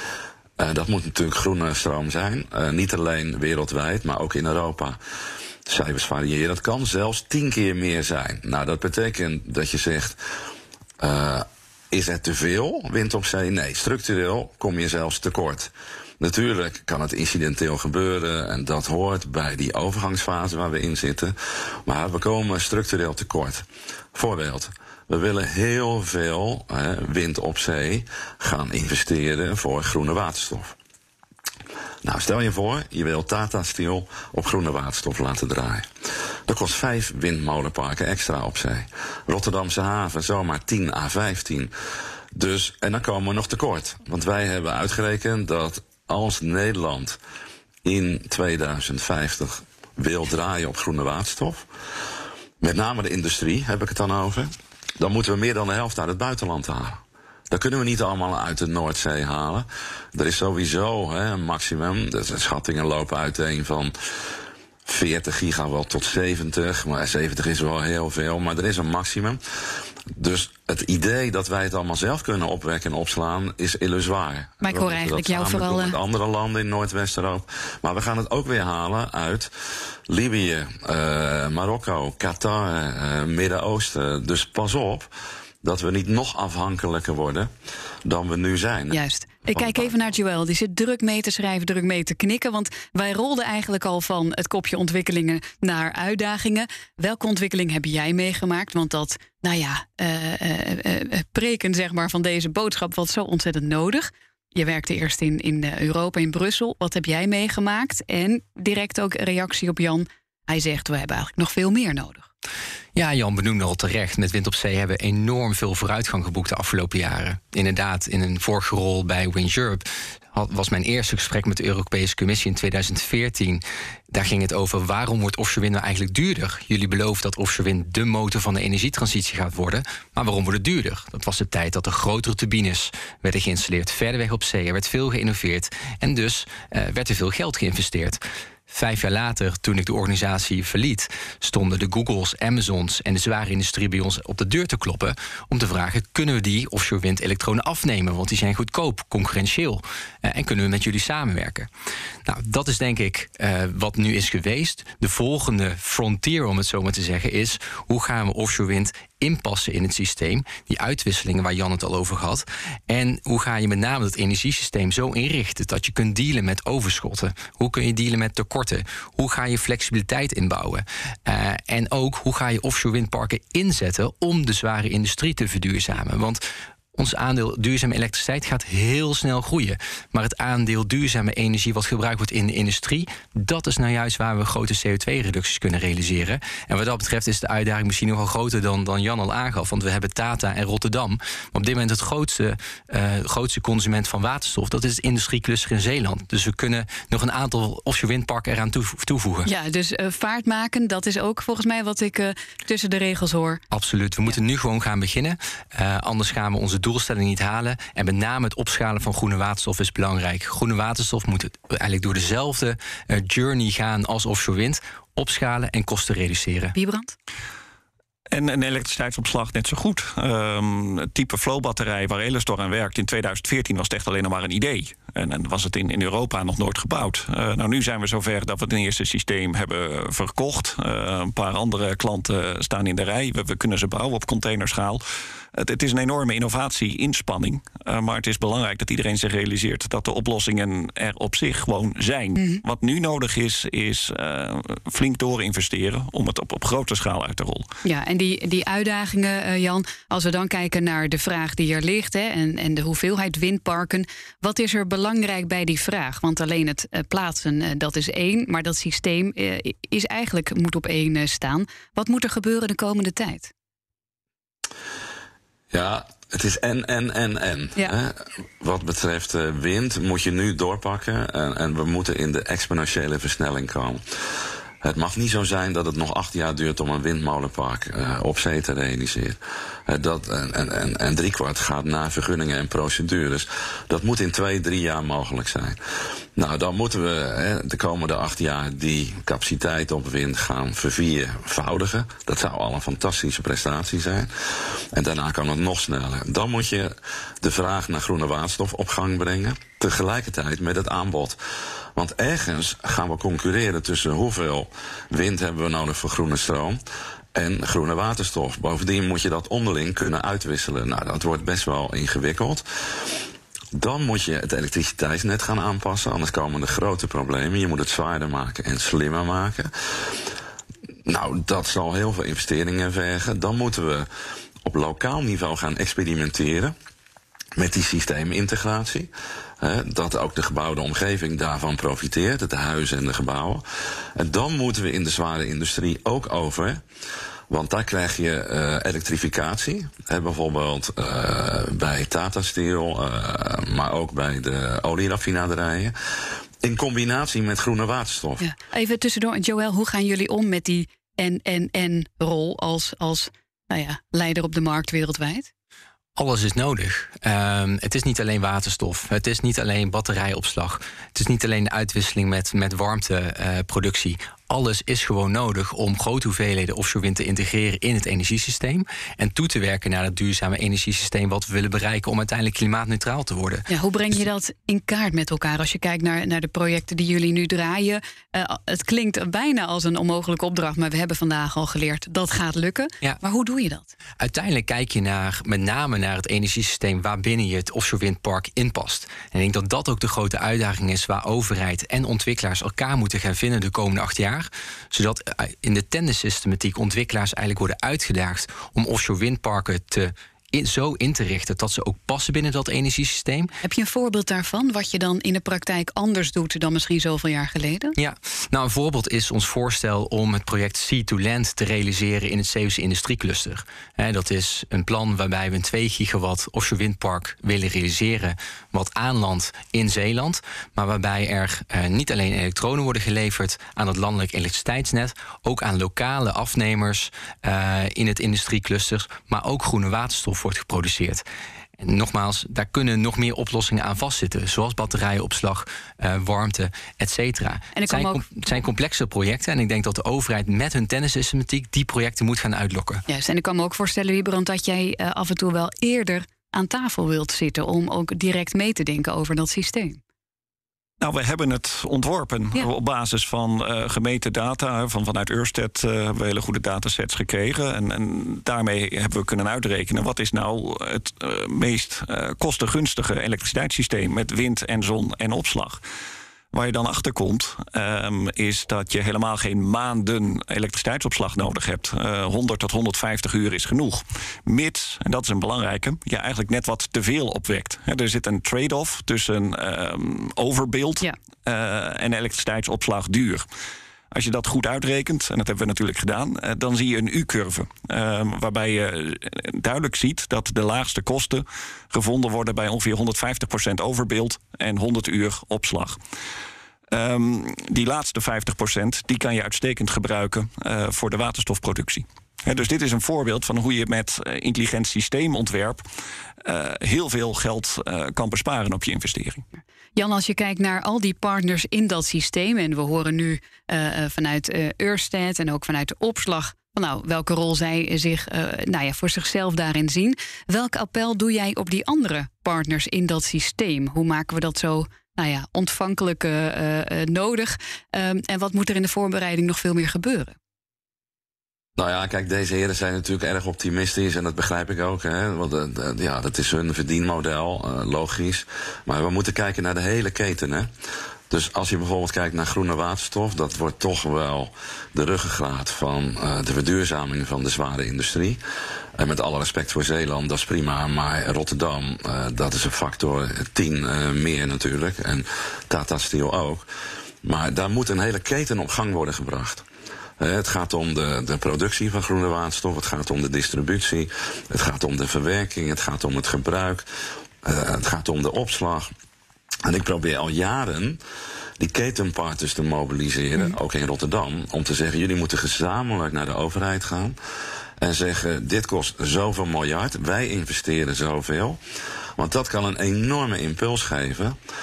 Uh, dat moet natuurlijk groene stroom zijn. Uh, niet alleen wereldwijd, maar ook in Europa cijfers variëren. Dat kan zelfs tien keer meer zijn. Nou, dat betekent dat je zegt. Uh, is er te veel wind op zee? Nee, structureel kom je zelfs tekort. Natuurlijk kan het incidenteel gebeuren en dat hoort bij die overgangsfase waar we in zitten. Maar we komen structureel tekort. Voorbeeld. We willen heel veel wind op zee gaan investeren voor groene waterstof. Nou, stel je voor, je wil Tata Steel op groene waterstof laten draaien. Dat kost vijf windmolenparken extra op zee. Rotterdamse haven zomaar 10 à 15. Dus, en dan komen we nog tekort. Want wij hebben uitgerekend dat als Nederland in 2050 wil draaien op groene waterstof, met name de industrie heb ik het dan over, dan moeten we meer dan de helft uit het buitenland halen. Dat kunnen we niet allemaal uit de Noordzee halen. Er is sowieso hè, een maximum. De schattingen lopen uiteen van 40 gigawatt tot 70. Maar 70 is wel heel veel, maar er is een maximum. Dus het idee dat wij het allemaal zelf kunnen opwekken en opslaan is illusoir. Maar ik hoor eigenlijk jou vooral. Met eh, andere landen in Noordwest-Europa. Maar we gaan het ook weer halen uit Libië, uh, Marokko, Qatar, uh, Midden-Oosten. Dus pas op dat we niet nog afhankelijker worden dan we nu zijn. Juist. Ik kijk even naar Joël. Die zit druk mee te schrijven, druk mee te knikken. Want wij rolden eigenlijk al van het kopje ontwikkelingen naar uitdagingen. Welke ontwikkeling heb jij meegemaakt? Want dat, nou ja, uh, preken zeg maar, van deze boodschap was zo ontzettend nodig. Je werkte eerst in, in Europa, in Brussel. Wat heb jij meegemaakt? En direct ook reactie op Jan. Hij zegt, we hebben eigenlijk nog veel meer nodig. Ja, Jan benoemde al terecht. Met Wind op Zee hebben we enorm veel vooruitgang geboekt de afgelopen jaren. Inderdaad, in een vorige rol bij Wind Europe was mijn eerste gesprek met de Europese Commissie in 2014. Daar ging het over waarom wordt offshore wind nou eigenlijk duurder? Jullie beloven dat offshore wind de motor van de energietransitie gaat worden. Maar waarom wordt het duurder? Dat was de tijd dat er grotere turbines werden geïnstalleerd. Verder weg op zee, er werd veel geïnnoveerd. En dus uh, werd er veel geld geïnvesteerd. Vijf jaar later, toen ik de organisatie verliet, stonden de Googles, Amazons en de zware industrie bij ons op de deur te kloppen om te vragen: kunnen we die offshore windelektronen afnemen? Want die zijn goedkoop, concurrentieel. Uh, en kunnen we met jullie samenwerken? Nou, dat is denk ik uh, wat nu is geweest. De volgende frontier, om het zo maar te zeggen, is hoe gaan we offshore wind inpassen in het systeem. Die uitwisselingen waar Jan het al over had. En hoe ga je met name het energiesysteem zo inrichten dat je kunt dealen met overschotten? Hoe kun je dealen met tekorten? Hoe ga je flexibiliteit inbouwen? Uh, en ook hoe ga je offshore windparken inzetten om de zware industrie te verduurzamen? Want ons aandeel duurzame elektriciteit gaat heel snel groeien. Maar het aandeel duurzame energie wat gebruikt wordt in de industrie, dat is nou juist waar we grote CO2-reducties kunnen realiseren. En wat dat betreft is de uitdaging misschien nog wel groter dan, dan Jan al aangaf. Want we hebben Tata en Rotterdam. Maar op dit moment het grootste, uh, grootste consument van waterstof, dat is het industriecluster in Zeeland. Dus we kunnen nog een aantal offshore windparken eraan toevoegen. Ja, dus uh, vaart maken, dat is ook volgens mij wat ik uh, tussen de regels hoor. Absoluut. We moeten nu gewoon gaan beginnen. anders gaan we onze doelstelling niet halen. En met name het opschalen van groene waterstof is belangrijk. Groene waterstof moet eigenlijk door dezelfde uh, journey gaan als offshore wind. Opschalen en kosten reduceren. Wiebrand? En een elektriciteitsopslag net zo goed. Um, het type flowbatterij waar Elestor aan werkt in 2014 was het echt alleen nog maar een idee. En, en was het in, in Europa nog nooit gebouwd. Uh, nou, nu zijn we zover dat we het eerste systeem hebben verkocht. Uh, een paar andere klanten staan in de rij. We, we kunnen ze bouwen op containerschaal. Het, het is een enorme innovatie-inspanning. Uh, maar het is belangrijk dat iedereen zich realiseert dat de oplossingen er op zich gewoon zijn. Mm -hmm. Wat nu nodig is, is flink doorinvesteren om het op, op grote schaal uit te rollen. Ja, en die, die uitdagingen, uh, Jan, als we dan kijken naar de vraag die er ligt hè, en, en de hoeveelheid windparken, wat is er belangrijk bij die vraag? Want alleen het plaatsen, dat is één, maar dat systeem is eigenlijk moet op één staan. Wat moet er gebeuren de komende tijd? Ja, het is en, en, en, en. Ja. Hè? Wat betreft wind moet je nu doorpakken en, en we moeten in de exponentiële versnelling komen. Het mag niet zo zijn dat het nog acht jaar duurt om een windmolenpark uh, op zee te realiseren. Uh, dat, en, en, en driekwart gaat naar vergunningen en procedures. Dat moet in twee, drie jaar mogelijk zijn. Nou, dan moeten we hè, de komende acht jaar die capaciteit op wind gaan verviervoudigen. Dat zou al een fantastische prestatie zijn. En daarna kan het nog sneller. Dan moet je de vraag naar groene waterstof op gang brengen. Tegelijkertijd met het aanbod. Want ergens gaan we concurreren tussen hoeveel wind hebben we nodig voor groene stroom en groene waterstof. Bovendien moet je dat onderling kunnen uitwisselen. Nou, dat wordt best wel ingewikkeld. Dan moet je het elektriciteitsnet gaan aanpassen, anders komen er grote problemen. Je moet het zwaarder maken en slimmer maken. Nou, dat zal heel veel investeringen vergen. Dan moeten we op lokaal niveau gaan experimenteren met die systeemintegratie. Dat ook de gebouwde omgeving daarvan profiteert, de huizen en de gebouwen. En dan moeten we in de zware industrie ook over. Want daar krijg je uh, elektrificatie. Bijvoorbeeld uh, bij Tata Steel, uh, maar ook bij de olieraffinaderijen. In combinatie met groene waterstof. Ja. Even tussendoor, Joël, hoe gaan jullie om met die en rol als, als nou ja, leider op de markt wereldwijd? Alles is nodig. Ehm, het is niet alleen waterstof. Het is niet alleen batterijopslag. Het is niet alleen de uitwisseling met, met warmteproductie alles is gewoon nodig om grote hoeveelheden offshore wind te integreren in het energiesysteem. En toe te werken naar het duurzame energiesysteem wat we willen bereiken om uiteindelijk klimaatneutraal te worden. Ja, hoe breng je dat in kaart met elkaar als je kijkt naar, naar de projecten die jullie nu draaien? Uh, het klinkt bijna als een onmogelijke opdracht, maar we hebben vandaag al geleerd dat gaat lukken. Ja. Maar hoe doe je dat? Uiteindelijk kijk je naar, met name naar het energiesysteem waarbinnen je het offshore windpark inpast. En ik denk dat dat ook de grote uitdaging is waar overheid en ontwikkelaars elkaar moeten gaan vinden de komende acht jaar zodat eh, in de tendensystematiek ontwikkelaars eigenlijk worden uitgedaagd om offshore windparken te zo in te richten dat ze ook passen binnen dat energiesysteem. Heb je een voorbeeld daarvan, wat je dan in de praktijk anders doet dan misschien zoveel jaar geleden? Ja, nou een voorbeeld is ons voorstel om het project Sea to Land te realiseren in het Zeeuwse industriecluster. dat is een plan waarbij we een 2 gigawatt offshore windpark willen realiseren, wat aanlandt in Zeeland, maar waarbij er eh, niet alleen elektronen worden geleverd aan het landelijk elektriciteitsnet, ook aan lokale afnemers uh, in het industriecluster, maar ook groene waterstof wordt geproduceerd. En nogmaals, daar kunnen nog meer oplossingen aan vastzitten, zoals batterijopslag, uh, warmte, et cetera. Het zijn, ook... zijn, complexe projecten en ik denk dat de overheid met hun tennissystematiek die projecten moet gaan uitlokken. Juist, en ik kan me ook voorstellen, Wiebrand, dat jij uh, af en toe wel eerder aan tafel wilt zitten om ook direct mee te denken over dat systeem. Nou, we hebben het ontworpen op basis van uh, gemeten data. Van, vanuit Ørsted uh, hebben we hele goede datasets gekregen. En, en, daarmee hebben we kunnen uitrekenen... wat is nou het uh, meest kostengunstige elektriciteitssysteem... met wind en zon en opslag. Waar je dan achter komt, um, is dat je helemaal geen maanden elektriciteitsopslag nodig hebt. Uh, 100 tot 150 uur is genoeg. Mits, en dat is een belangrijke, je eigenlijk net wat te veel opwekt. He, er zit een trade-off tussen um, overbeeld ja. uh, en elektriciteitsopslag duur. Als je dat goed uitrekent, en dat hebben we natuurlijk gedaan, uh, dan zie je een U-curve. Uh, waarbij je duidelijk ziet dat de laagste kosten gevonden worden bij ongeveer 150% overbeeld en 100 uur opslag. Um, die laatste 50% die kan je uitstekend gebruiken uh, voor de waterstofproductie. Dus dit is een voorbeeld van hoe je met uh, intelligent systeemontwerp uh, heel veel geld kan besparen op je investering. Jan, als je kijkt naar al die partners in dat systeem, en we horen nu vanuit Ørsted en ook vanuit de opslag nou, welke rol zij zich nou ja, voor zichzelf daarin zien. Welk appel doe jij op die andere partners in dat systeem? Hoe maken we dat zo nou ja, ontvankelijk nodig? Um, en wat moet er in de voorbereiding nog veel meer gebeuren? Nou ja, kijk, deze heren zijn natuurlijk erg optimistisch en dat begrijp ik ook. Hè, want uh, ja, dat is hun verdienmodel, logisch. Maar we moeten kijken naar de hele keten. Hè. Dus als je bijvoorbeeld kijkt naar groene waterstof, dat wordt toch wel de ruggengraat van uh, de verduurzaming van de zware industrie. En met alle respect voor Zeeland, dat is prima. Maar Rotterdam, dat is een factor 10 uh, meer natuurlijk. En Tata Steel ook. Maar daar moet een hele keten op gang worden gebracht. Het gaat om de, de productie van groene waterstof, het gaat om de distributie, het gaat om de verwerking, het gaat om het gebruik, het gaat om de opslag. En ik probeer al jaren die ketenpartners te mobiliseren, mm. ook in Rotterdam, om te zeggen: jullie moeten gezamenlijk naar de overheid gaan. En zeggen: dit kost zoveel miljard, wij investeren zoveel. Want dat kan een enorme impuls geven